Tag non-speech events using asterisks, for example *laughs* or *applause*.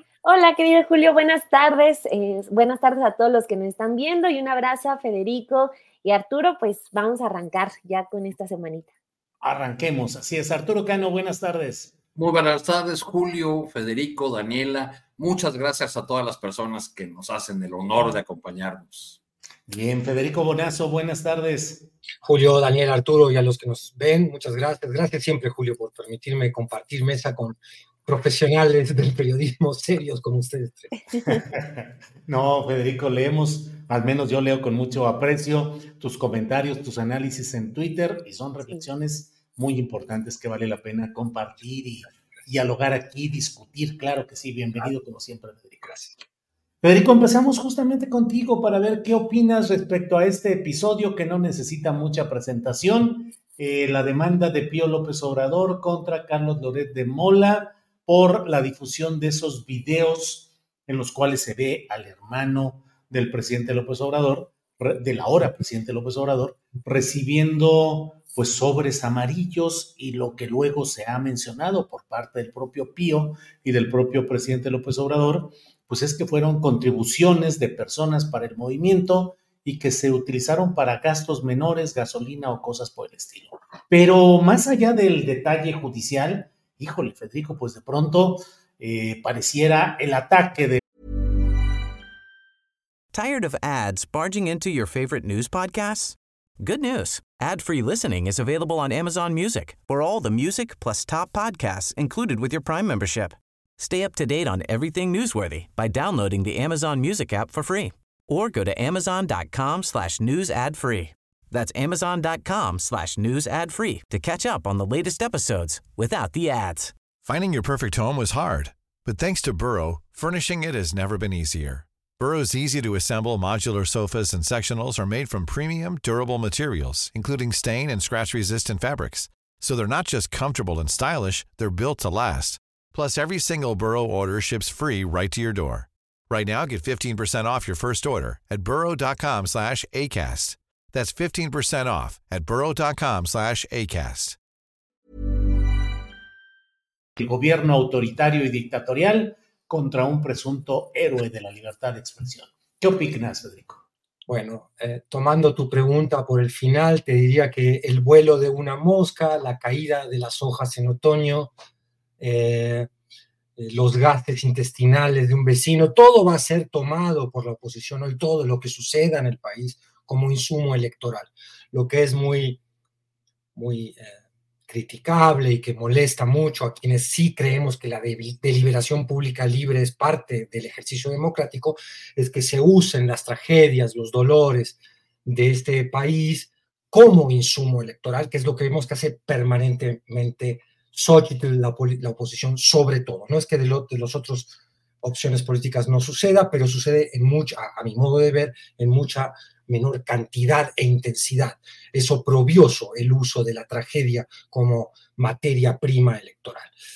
Hola, querido Julio, buenas tardes. Eh, buenas tardes a todos los que nos están viendo y un abrazo a Federico y Arturo. Pues vamos a arrancar ya con esta semanita. Arranquemos, así es. Arturo Cano, buenas tardes. Muy buenas tardes, Julio, Federico, Daniela. Muchas gracias a todas las personas que nos hacen el honor de acompañarnos. Bien, Federico Bonazo, buenas tardes. Julio, Daniel, Arturo y a los que nos ven, muchas gracias. Gracias siempre, Julio, por permitirme compartir mesa con profesionales del periodismo serios como ustedes *laughs* no, Federico, leemos, al menos yo leo con mucho aprecio tus comentarios, tus análisis en Twitter y son reflexiones muy importantes que vale la pena compartir y dialogar aquí, discutir. Claro que sí, bienvenido como siempre, Federico. Gracias. Federico, empezamos justamente contigo para ver qué opinas respecto a este episodio que no necesita mucha presentación, eh, la demanda de Pío López Obrador contra Carlos Loret de Mola por la difusión de esos videos en los cuales se ve al hermano del presidente López Obrador, del ahora presidente López Obrador, recibiendo pues sobres amarillos y lo que luego se ha mencionado por parte del propio Pío y del propio presidente López Obrador, pues es que fueron contribuciones de personas para el movimiento y que se utilizaron para gastos menores, gasolina o cosas por el estilo. Pero más allá del detalle judicial, híjole, Federico, pues de pronto eh, pareciera el ataque de... Tired of ads barging into your favorite news podcasts? Good news. Ad-free listening is available on Amazon Music for all the music plus top podcasts included with your Prime membership. Stay up to date on everything newsworthy by downloading the Amazon Music app for free or go to amazon.com slash news ad free. That's amazon.com slash news ad free to catch up on the latest episodes without the ads. Finding your perfect home was hard, but thanks to Burrow, furnishing it has never been easier. Burrow's easy to assemble modular sofas and sectionals are made from premium, durable materials, including stain and scratch resistant fabrics. So they're not just comfortable and stylish, they're built to last. Plus, every single Burrow order ships free right to your door. Right now, get 15% off your first order at burrow.com slash ACAST. That's 15% off at burrow.com slash ACAST. El gobierno autoritario y dictatorial contra un presunto héroe de la libertad de expresión. ¿Qué opinas, Federico? Bueno, eh, tomando tu pregunta por el final, te diría que el vuelo de una mosca, la caída de las hojas en otoño, eh, los gases intestinales de un vecino, todo va a ser tomado por la oposición hoy, todo lo que suceda en el país como insumo electoral, lo que es muy, muy eh, criticable y que molesta mucho a quienes sí creemos que la deliberación pública libre es parte del ejercicio democrático, es que se usen las tragedias, los dolores de este país como insumo electoral, que es lo que vemos que hace permanentemente Xochitl, la, la, oposición, sobre todo. No es que de, lo, de las otras opciones políticas no suceda, pero sucede en mucha, a, mi modo de ver, en mucha menor cantidad e intensidad. Es oprobioso el uso de la tragedia como materia prima electoral.